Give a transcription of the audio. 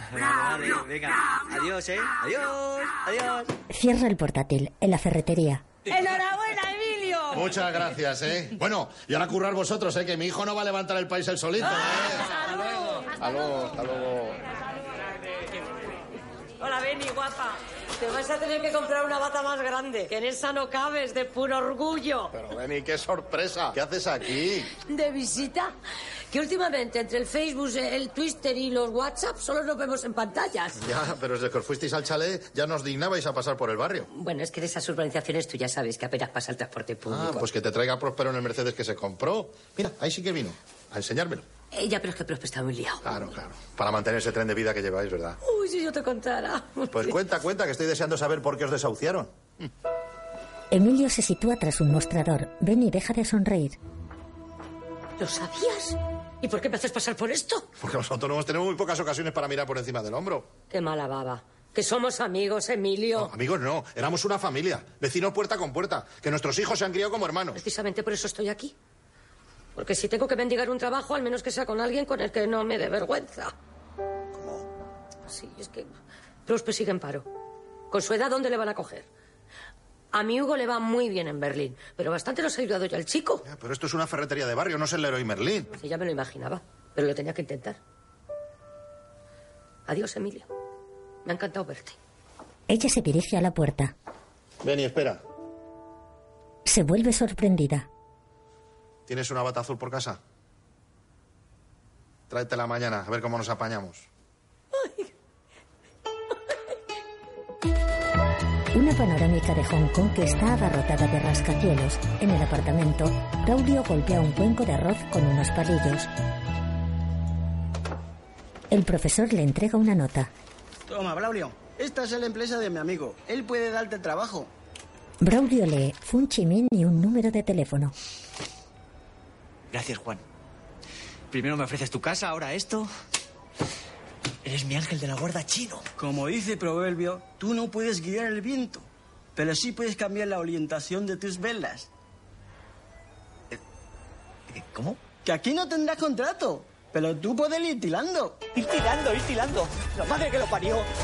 vale, venga. Adiós, ¿eh? Adiós, adiós. Cierra el portátil en la ferretería. Enhorabuena, Emilio. Muchas gracias, ¿eh? Bueno, y ahora currar vosotros, ¿eh? Que mi hijo no va a levantar el país él solito, ¿eh? Hasta luego, hasta luego. Hola, Beni, guapa. Te vas a tener que comprar una bata más grande, que en esa no cabes de puro orgullo. Pero, Benny, qué sorpresa. ¿Qué haces aquí? de visita que últimamente entre el Facebook, el Twitter y los WhatsApp solo nos vemos en pantallas. Ya, pero desde que os fuisteis al chalet ya nos dignabais a pasar por el barrio. Bueno, es que de esas urbanizaciones tú ya sabes que apenas pasa el transporte Ah, público. pues que te traiga Próspero en el Mercedes que se compró. Mira, ahí sí que vino. A enseñármelo. Eh, ya, pero es que Prosper está muy liado. Claro, claro. Para mantener ese tren de vida que lleváis, ¿verdad? Uy, si yo te contara. Pues cuenta, cuenta, que estoy deseando saber por qué os desahuciaron. Emilio se sitúa tras un mostrador. Benny deja de sonreír. ¿Lo sabías? ¿Y por qué me haces pasar por esto? Porque los autónomos tenemos muy pocas ocasiones para mirar por encima del hombro. Qué mala baba. Que somos amigos, Emilio. Amigos no, éramos una familia, vecinos puerta con puerta, que nuestros hijos se han criado como hermanos. Precisamente por eso estoy aquí. Porque si tengo que mendigar un trabajo, al menos que sea con alguien con el que no me dé vergüenza. ¿Cómo? Sí, es que Prosper sigue en paro. Con su edad, ¿dónde le van a coger? A mi Hugo le va muy bien en Berlín, pero bastante nos ha ayudado ya el chico. Ya, pero esto es una ferretería de barrio, no es el Leroy Merlín. Sí, ya me lo imaginaba, pero lo tenía que intentar. Adiós, Emilio. Me ha encantado verte. Ella se dirige a la puerta. Ven y espera. Se vuelve sorprendida. ¿Tienes una bata azul por casa? Tráetela mañana, a ver cómo nos apañamos. Una panorámica de Hong Kong que está abarrotada de rascacielos. En el apartamento, Claudio golpea un cuenco de arroz con unos palillos. El profesor le entrega una nota. Toma, Braulio. Esta es la empresa de mi amigo. Él puede darte trabajo. Braulio lee Fun Chimin y un número de teléfono. Gracias, Juan. Primero me ofreces tu casa, ahora esto. Eres mi ángel de la guarda chino. Como dice Proverbio, tú no puedes guiar el viento, pero sí puedes cambiar la orientación de tus velas. Eh, ¿Cómo? Que aquí no tendrás contrato, pero tú puedes ir tirando. Ir tirando, ir tirando. La madre que lo parió.